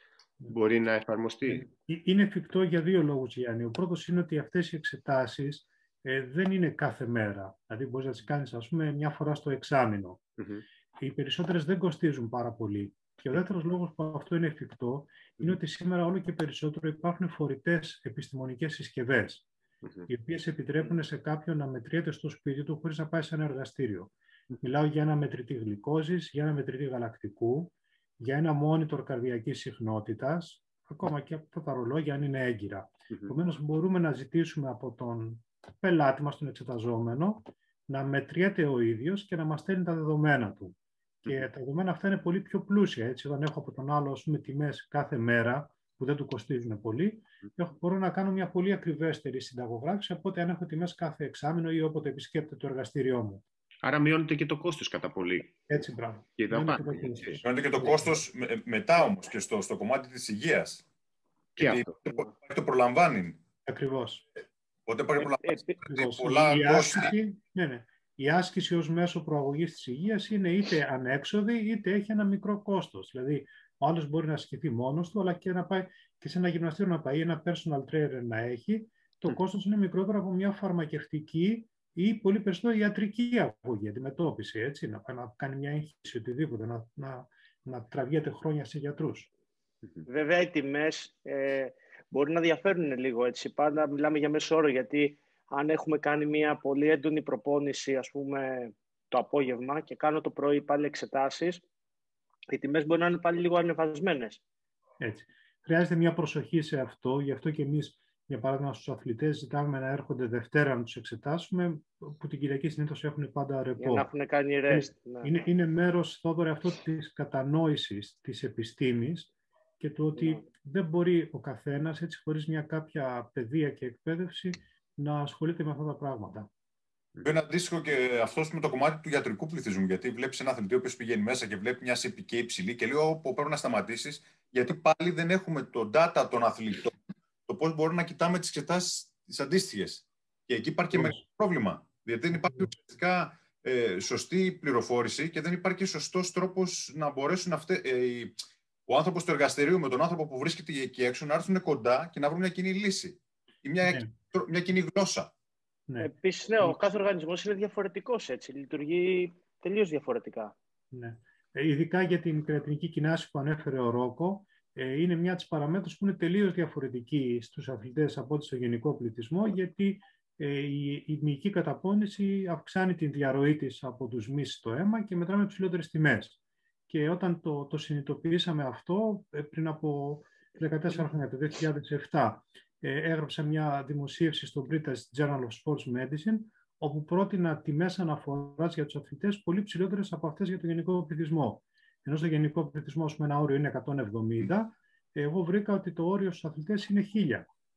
μπορεί να εφαρμοστεί. Ε, Είναι εφικτό για δύο λόγους, Γιάννη. Ο πρώτος είναι ότι αυτές οι εξετάσεις ε, δεν είναι κάθε μέρα. Δηλαδή, μπορείς να τις κάνεις, ας πούμε, μια φορά στο εξάμηνο. Μμμ. Οι περισσότερες δεν κοστίζουν πάρα πολύ. Και ο δεύτερος λόγος που αυτό είναι εφικτό είναι ότι σήμερα όλο και περισσότερο υπάρχουν φορητές επιστημονικές συσκευές, οι οποίες επιτρέπουν σε κάποιον να μετριέται στο σπίτι του χωρίς να πάει σε ένα εργαστήριο. Μιλάω για ένα μετρητή γλυκόζης, για ένα μετρητή γαλακτικού, για ένα monitor καρδιακής συχνότητας, ακόμα και από τα ρολόγια αν είναι έγκυρα. Επομένως, μπορούμε να ζητήσουμε από τον πελάτη μας, τον εξεταζόμενο, να μετριέται ο ίδιος και να μας στέλνει τα δεδομένα του. Και τα δεδομένα αυτά είναι πολύ πιο πλούσια. Έτσι, όταν έχω από τον άλλο με τιμές κάθε μέρα, που δεν του κοστίζουν πολύ, έχω, μπορώ να κάνω μια πολύ ακριβέστερη συνταγογράφηση από αν έχω τιμές κάθε εξάμεινο ή όποτε επισκέπτεται το εργαστήριό μου. Άρα μειώνεται και το κόστος κατά πολύ. Έτσι, μπράβο. Και μειώνεται και το κόστος μετά όμως και στο, στο κομμάτι της υγείας. Και αυτό. Το προλαμβάνει. Ακριβώς. Οπότε πρέπει να ε, πολλά η άσκηση, ναι, ναι. Η άσκηση ως μέσο προαγωγής της υγείας είναι είτε ανέξοδη είτε έχει ένα μικρό κόστος. Δηλαδή, ο άλλος μπορεί να ασκηθεί μόνος του, αλλά και να πάει και σε ένα γυμναστήριο να πάει, ένα personal trainer να έχει. Το mm. κόστος είναι μικρότερο από μια φαρμακευτική ή πολύ περισσότερο ιατρική αγωγή, αντιμετώπιση, έτσι, να, να κάνει μια έγχυση, οτιδήποτε, να, να, να τραβιέται χρόνια σε γιατρούς. Βέβαια, οι τιμές ε, μπορεί να διαφέρουν λίγο, έτσι. Πάντα μιλάμε για μέσο όρο, γιατί αν έχουμε κάνει μια πολύ έντονη προπόνηση, ας πούμε, το απόγευμα και κάνω το πρωί πάλι εξετάσεις, οι τιμές μπορεί να είναι πάλι λίγο ανεβασμένες. Έτσι. Χρειάζεται μια προσοχή σε αυτό, γι' αυτό και εμείς για παράδειγμα, στους αθλητές ζητάμε να έρχονται Δευτέρα να τους εξετάσουμε, που την Κυριακή συνήθως έχουν πάντα ρεπό. Για να έχουν κάνει rest. Ναι. Είναι, είναι μέρος, Θόδωρε, αυτό της κατανόησης της επιστήμης και του ότι ναι. δεν μπορεί ο καθένας, έτσι χωρίς μια κάποια παιδεία και εκπαίδευση, να ασχολείται με αυτά τα πράγματα. Είναι αντίστοιχο και αυτό με το κομμάτι του ιατρικού πληθυσμού. Γιατί βλέπεις ένα αθλητή ο οποίος πηγαίνει μέσα και βλέπει μια CPK υψηλή και λέει: Όπου πρέπει να σταματήσεις, γιατί πάλι δεν έχουμε το data των αθλητών το πώς μπορούμε να κοιτάμε τις εξετάσεις τις αντίστοιχες. Και εκεί υπάρχει και μεγάλο πρόβλημα. Γιατί δεν υπάρχει ουσιαστικά ε, σωστή πληροφόρηση και δεν υπάρχει σωστός τρόπος να μπορέσουν αυτέ, ε, ο άνθρωπος του εργαστηρίου με τον άνθρωπο που βρίσκεται εκεί έξω να έρθουν κοντά και να βρουν μια κοινή λύση. Ή μια, ναι. μια κοινή γλώσσα. Ναι. Επίσης, ναι, ο κάθε οργανισμός είναι διαφορετικός έτσι. Λειτουργεί τελείως διαφορετικά. Ναι. Ε, ειδικά για την κρεατινική κοινάση που ανέφερε ο Ρόκο, ε, είναι μια της παραμέτρους που είναι τελείως διαφορετική στους αθλητές από ό,τι στο γενικό πληθυσμό, γιατί ε, η, η μυϊκή καταπώνηση αυξάνει την διαρροή της από τους μυς στο αίμα και μετράμε ψηλότερες τιμές. Και όταν το, το συνειδητοποιήσαμε αυτό, ε, πριν από 14 χρόνια, το 2007, έγραψα μια δημοσίευση στο British Journal of Sports Medicine, όπου πρότεινα τιμές αναφοράς για τους αθλητές πολύ ψηλότερες από αυτές για το γενικό πληθυσμό ενώ στο γενικό πληθυσμό με ένα όριο είναι 170, εγώ βρήκα ότι το όριο στους αθλητές είναι 1000.